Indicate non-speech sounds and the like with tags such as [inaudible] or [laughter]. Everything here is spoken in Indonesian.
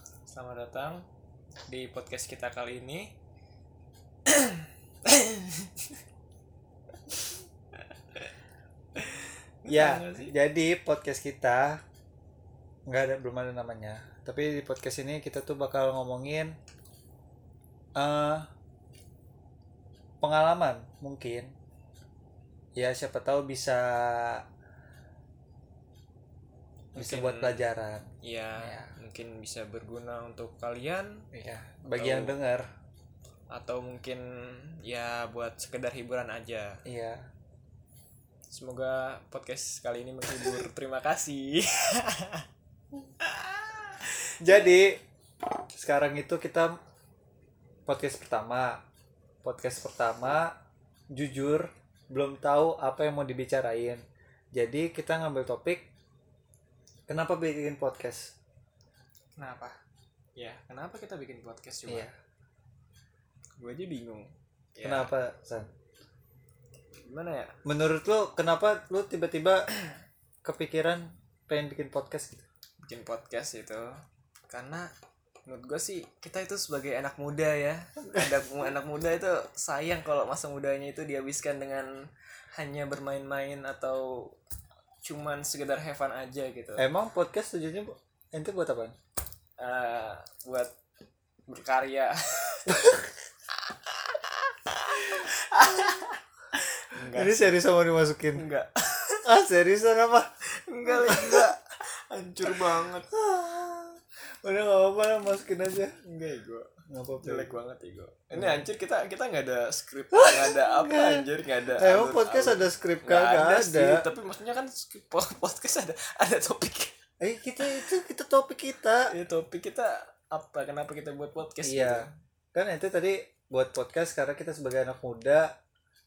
Selamat datang di podcast kita kali ini. Ya, Tahu nggak sih? jadi podcast kita nggak ada belum ada namanya. Tapi di podcast ini kita tuh bakal ngomongin eh pengalaman mungkin. Ya siapa tahu bisa bisa Mungkin- buat pelajaran. Ya, Ya. mungkin bisa berguna untuk kalian Ya, bagi Atau- yang dengar, atau mungkin ya buat sekedar hiburan aja. iya. Semoga podcast kali ini [laughs] menghibur. Terima kasih. Jadi sekarang itu kita podcast pertama. Podcast pertama jujur belum tahu apa yang mau dibicarain. Jadi kita ngambil topik kenapa bikin podcast. Kenapa? Ya, kenapa kita bikin podcast Iya. juga? Gue aja bingung. Ya, Kenapa, San? Gimana ya? Menurut lu kenapa lu tiba-tiba [clears throat] kepikiran pengen bikin podcast gitu? bikin podcast itu karena menurut gue sih kita itu sebagai anak muda ya anak anak muda itu sayang kalau masa mudanya itu dihabiskan dengan hanya bermain-main atau cuman sekedar have fun aja gitu Emang podcast tujuannya bu- ente buat apa? Eh, buat berkarya [laughs] Enggak Ini serius mau dimasukin. enggak Ah, seriusan apa? enggak Li, enggak hancur banget Udah gak apa-apa lah, masukin aja. enggak gue Gak apa-apa. jelek banget ego ini Iya. anjir kita kita nggak ada skrip nggak [laughs] ada apa Nggak. anjir nggak ada Eh, Emang alur- podcast alur. ada skrip nggak kagak ada, ada. sih tapi maksudnya kan skrip- po- podcast ada ada topik Eh kita itu kita topik kita. ya topik kita apa kenapa kita buat podcast gitu? Iya. Kan itu tadi buat podcast karena kita sebagai anak muda